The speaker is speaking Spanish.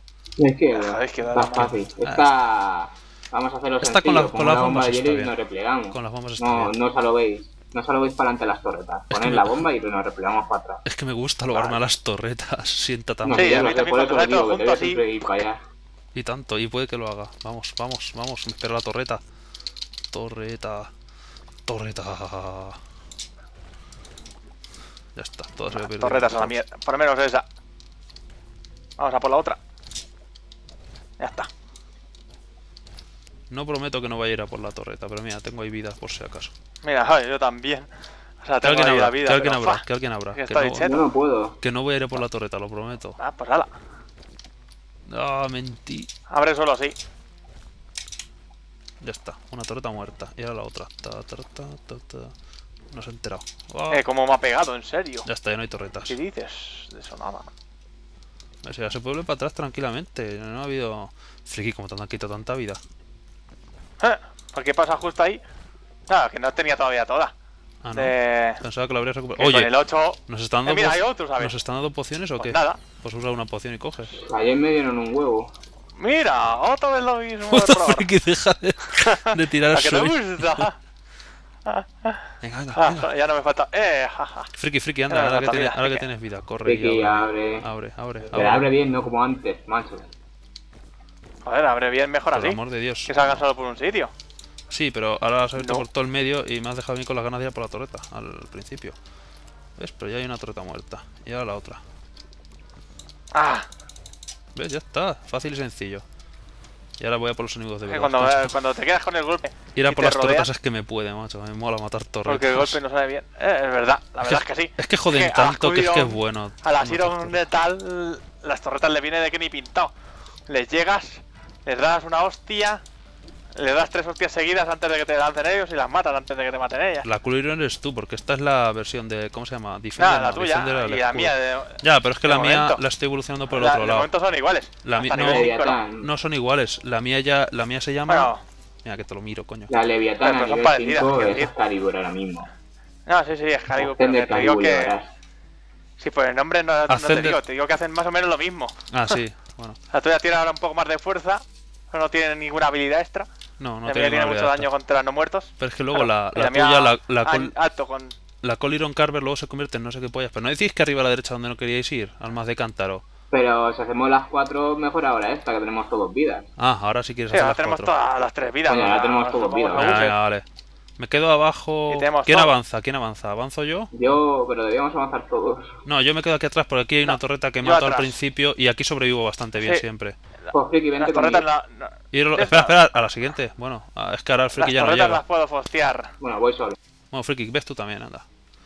Es que Ah, es que da está fácil. Esta... Vamos a hacerlo Esta con sencillo. con las una bomba bombas de está hielo y bien. nos replegamos. Con las bombas está No, bien. no os lo veis. No solo veis para adelante las torretas. me- la bomba y nos replegamos para atrás. Es que me gusta logarme a las torretas. Sienta tan No, Sí, a lo todo junto debe así. siempre ir para allá. Y tanto, y puede que lo haga. Vamos, vamos, vamos, me espera la torreta. Torreta. Torreta. Ya está, ve perdido. Torretas a la mierda. Por lo menos esa. Vamos a por la otra. Ya está. No prometo que no vaya a ir a por la torreta, pero mira, tengo ahí vidas por si acaso. Mira, yo también. O sea, Que tengo alguien ahí la vida. que alguien habrá, que alguien habrá. Que Que no. Yo no puedo. que no voy a ir a por la torreta, lo prometo. Ah, pues ala. Ah, mentí. Abre solo así. Ya está, una torreta muerta. Y ahora la otra. Ta, ta, ta, ta, ta. No se ha enterado. Ah, Eh, como me ha pegado, en serio. Ya está, ya no hay torretas. ¿Qué dices? De eso nada. O sea, se puede volver para atrás tranquilamente. No ha habido. Friki, como te han quitado tanta vida. Eh, ¿Por qué pasa justo ahí? Nada, que no tenía todavía toda. Ah, no. De... Pensaba que lo habrías recuperado. Con el Oye, 8... ¿nos están Eh, dando, mira, po- hay otro, ¿sabes? ¿nos están dando pociones o Pues qué? nada. Pues usa una poción y coges. Ayer me dieron un huevo. Mira, otra vez lo mismo. Friki, deja de, de tirar ¿A que te gusta? Venga, venga, Ah, venga. ya no me falta... Eh, jaja. Friki, friki, anda, ahora, que, vida, ahora que tienes vida, corre. y Friki, abre, abre. abre, abre. Pero abre bien, no como antes, macho. Joder, abre bien, mejor Por así. el amor de Dios. Que salgan solo por un sitio. Sí, pero ahora has abierto No. por todo el medio y me has dejado a mí con las ganas de ir por la torreta al principio. ¿Ves? Pero ya hay una torreta muerta. Y ahora la otra. Ah, ¿Ves? Ya está. Fácil y sencillo. Y ahora voy a por los enemigos de verdad. cuando, cuando te quedas con el golpe Ir a por las torretas es que me puede, macho. Me mola matar torretas. Porque el golpe no sale bien. Eh, es verdad, la verdad es que sí. Es que joden Es que a tanto que es que es bueno. A la Iron de tal, las torretas le viene de que ni pintado. Les llegas, les das una hostia, les das tres hostias seguidas antes de que te lancen ellos y las matas antes de que te maten ellas. La cool Iron eres tú, porque esta es la versión de. ¿Cómo se llama? Defender, Nada, la no, tuya Defender y al la mía. De, Ya, pero es que la mía momento. la estoy evolucionando por el la- otro de lado. momento son iguales. La nivel no. ¿no? No son iguales. La mía ya. La mía se llama. Bueno, Mira que te lo miro, coño. La Leviatán Pero a son nivel parecidas, 5 quiero es decir. Excalibur ahora mismo. no, sí, sí, es Calibur, pero que te digo que. verás. Sí, pues el nombre no, no te digo, te digo que hacen más o menos lo mismo. Ah, sí. Bueno. La tuya tiene ahora un poco más de fuerza, pero no tiene ninguna habilidad extra. No, no la tiene mucho daño contra no muertos. Pero es que luego Claro, la, la tuya, la, la, col, alto con. la Coliron Carver luego se convierte en no sé qué pollas. Pero no decís que arriba a la derecha donde no queríais ir, al más de cántaro. Pero si hacemos las 4, mejor ahora esta, que tenemos todos vidas. Ah, ahora sí quieres Sí, hacer ahora las tenemos cuatro. todas las tres vidas. Coño, o ahora tenemos nos todos vidas. venga, vale. Me quedo abajo. ¿Quién todo. avanza? ¿Quién avanza? ¿Avanzo yo? Yo, pero debíamos avanzar todos. No, yo me quedo aquí atrás porque aquí hay una No, torreta que mato al principio y aquí sobrevivo bastante bien Sí. siempre. Pues Friki, vente Las Y lo- Ya espera, espera, a la siguiente. Bueno, ah, es que ahora el friki las ya no llega. las puedo fostear. Bueno, voy solo. Bueno, friki, ves tú también, anda.